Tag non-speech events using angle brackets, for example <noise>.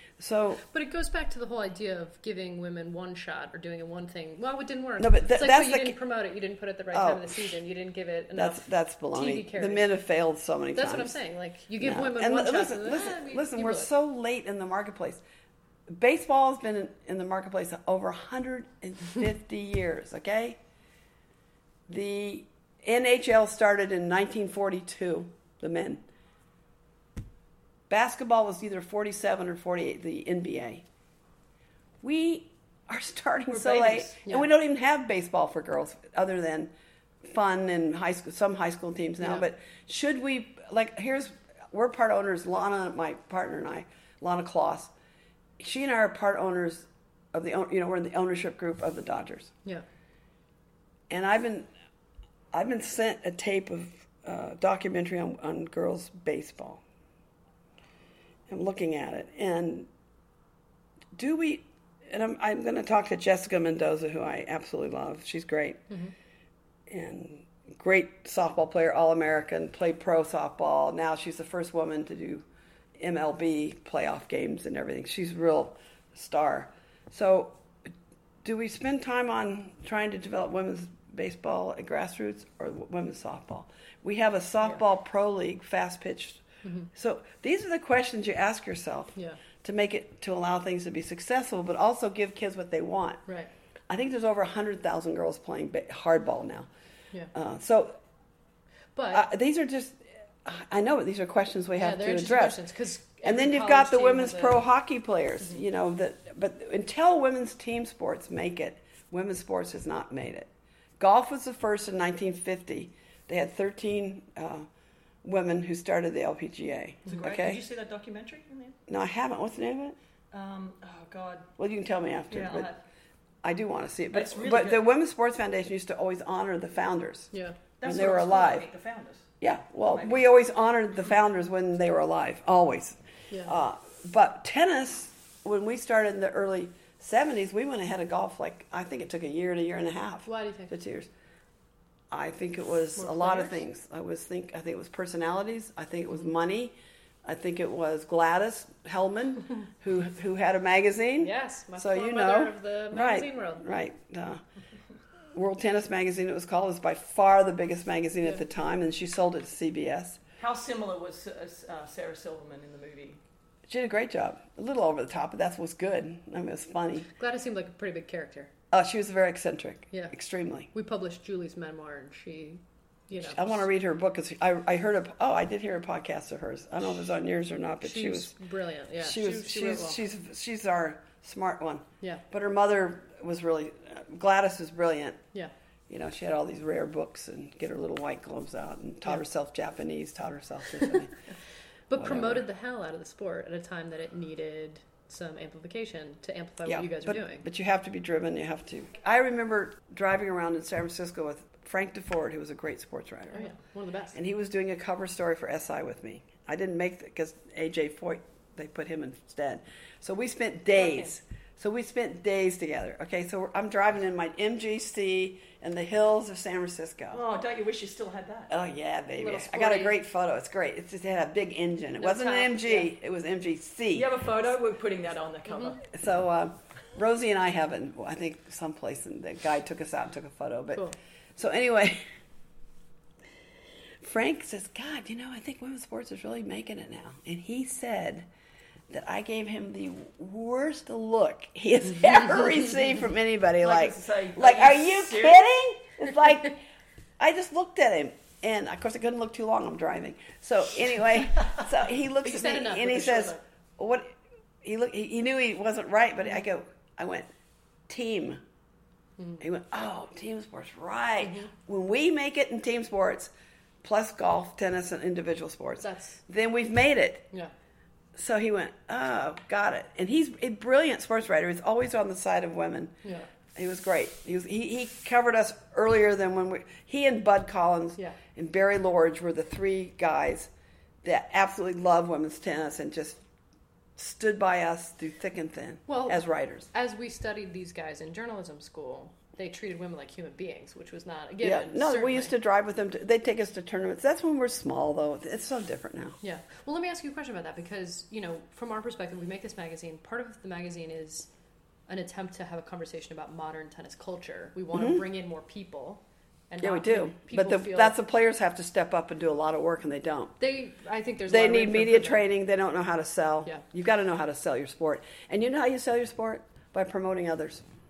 So But it goes back to the whole idea of giving women one shot or doing a one thing. Well, it didn't work. No, but tha- it's like, that's well, you the didn't ca- promote it. You didn't put it at the right time of the season. You didn't give it enough. that's that's baloney. TV carriage. the men have failed so many That's times. what I'm saying. Like you give No. women and one li- shot. listen, and then, listen, ah, we- listen. you We're blew it. so late in the marketplace. Baseball has been in, in the marketplace over <laughs> 150 years. Okay. The NHL started in 1942. The men. Basketball was either 47 or 48. The NBA. We are <laughs> starting so babies. late, and we don't even have baseball for girls other than fun and high school. Some high school teams now, but should we like? Here's we're part owners. Lana, my partner, and I, Lana Kloss. She and I are part owners of the own- you know we're in the ownership group of the Dodgers, Yeah. and I've been I've been sent a tape of uh, documentary on, on girls baseball. I'm looking at it, and do we? And I'm I'm going to talk to Jessica Mendoza, who I absolutely love. She's great, and great softball player, All American, played pro softball. Now she's the first woman to do MLB playoff games and everything. She's a real star. So do we spend time on trying to develop women's baseball at grassroots or w- women's softball? We have a softball pro league, fast pitch. So these are the questions you ask yourself Yeah. to make it to allow things to be successful, but also give kids what they want. Right. I think there's over hundred thousand girls playing ba- hardball now. Yeah. Uh, so But uh, these are just. I know, but these are questions we yeah, have they're to interesting address questions because. and then you've got the women's pro hockey players Mm-hmm. you know that but until women's team sports make it women's sports has not made it golf was the first in 1950 they had 13 uh, women who started the lpga It's a great- okay Did you see that documentary? in there? no i haven't what's the name of it Um, oh God. well you can tell me after Yeah, I'll but have- i do want to see it but, It's really but the good. women's sports foundation used to always honor the founders Yeah. when That's they what were it's called, alive Meet the founders. Yeah, well, Maybe. we always honored the founders when they were alive, always. Yeah. Uh, but tennis, when we started in the early 70s, we went ahead of golf like, I think it took a year to a year and a half. Why do you think? The two years. I think it was a lot of things. I was think I think it was personalities. I think it Mm-hmm. was money. I think it was Gladys <laughs> Hellman, who who had a magazine. Yes, my so you foremother know of the Right, magazine world. Right. <laughs> Uh, World Tennis Magazine, it was called, was by far the biggest magazine at the time, and she sold it to CBS. How similar was uh, uh, Sarah Silverman in the movie? She did a great job. A little over the top, but that was good. I mean, it was funny. Gladys seemed like a pretty big character. Uh, she was very eccentric. Yeah. Extremely. We published Julie's memoir, and she you know. I want to read her book. 'cause I, I heard a oh I did hear a podcast of hers. I don't know if it was on yours or not, but She, she was was brilliant. Yeah, she was she wrote she's well. she's she's our smart one. Yeah. But her mother was really Gladys was brilliant. yeah. You know, she had all these rare books and get her little white gloves out and taught herself Japanese, taught herself <laughs> this. and that. But promoted the hell out of the sport at a time that it needed some amplification to amplify yeah. what you guys but, were doing. But you have to be driven. You have to. I remember driving around in San Francisco with Frank DeFord, who was a great sports writer. oh, yeah, one of the best. and he was doing a cover story for SI with me. I didn't make it because AJ Foyt, they put him instead. So we spent days. So we spent days together. Okay, so we're- I'm driving in my MGC in the hills of San Francisco. Oh, don't you wish you still had that? Oh yeah, baby! Little I got a sporty. great photo. It's great. It's just it had a big engine. It No wasn't top, an MG. It was MGC. You have a photo? We're putting that on the cover. So um, Rosie and I haven't. Well, I think someplace and the guy took us out and took a photo. But Cool. so anyway, Frank says, "God, you know, I think women's sports is really making it now." And he said that I gave him the worst look he has <laughs> ever received from anybody. Like Like, I say, like, are are you you serious?" kidding? It's <laughs> like I just looked at him. And of course, I couldn't look too long. I'm driving. So <laughs> anyway, so he looks But you at said me enough and with he the short says, look. what he looked he, he knew he wasn't right but i go i went team Mm-hmm. he went oh team sports right when we make it in team sports plus golf tennis and individual sports That's- then we've made it yeah, so he went oh got it and he's a brilliant sports writer he's always on the side of women Yeah. he was great he was he, he covered us earlier than when we he and bud collins Yeah. and barry lorge were the three guys that absolutely love women's tennis and just stood by us through thick and thin Well- as writers. as we studied these guys in journalism school, they treated women like human beings, which was not a given. Yeah, no, we certainly. used to drive with them. To, they'd take us to tournaments. That's when we're small, though. It's so different now. Yeah. Well, let me ask you a question about that because, you know, from our perspective, we make this magazine. Part of the magazine is an attempt to have a conversation about modern tennis culture. We want to bring in more people. And Mm-hmm. Yeah, we not do. make people But the, feel- that's the players have to step up and do a lot of work, and they don't. They, I think there's. a lot They of need room for media improvement. training. They don't know how to sell. Yeah. You've got to know how to sell your sport. And you know how you sell your sport? By promoting others.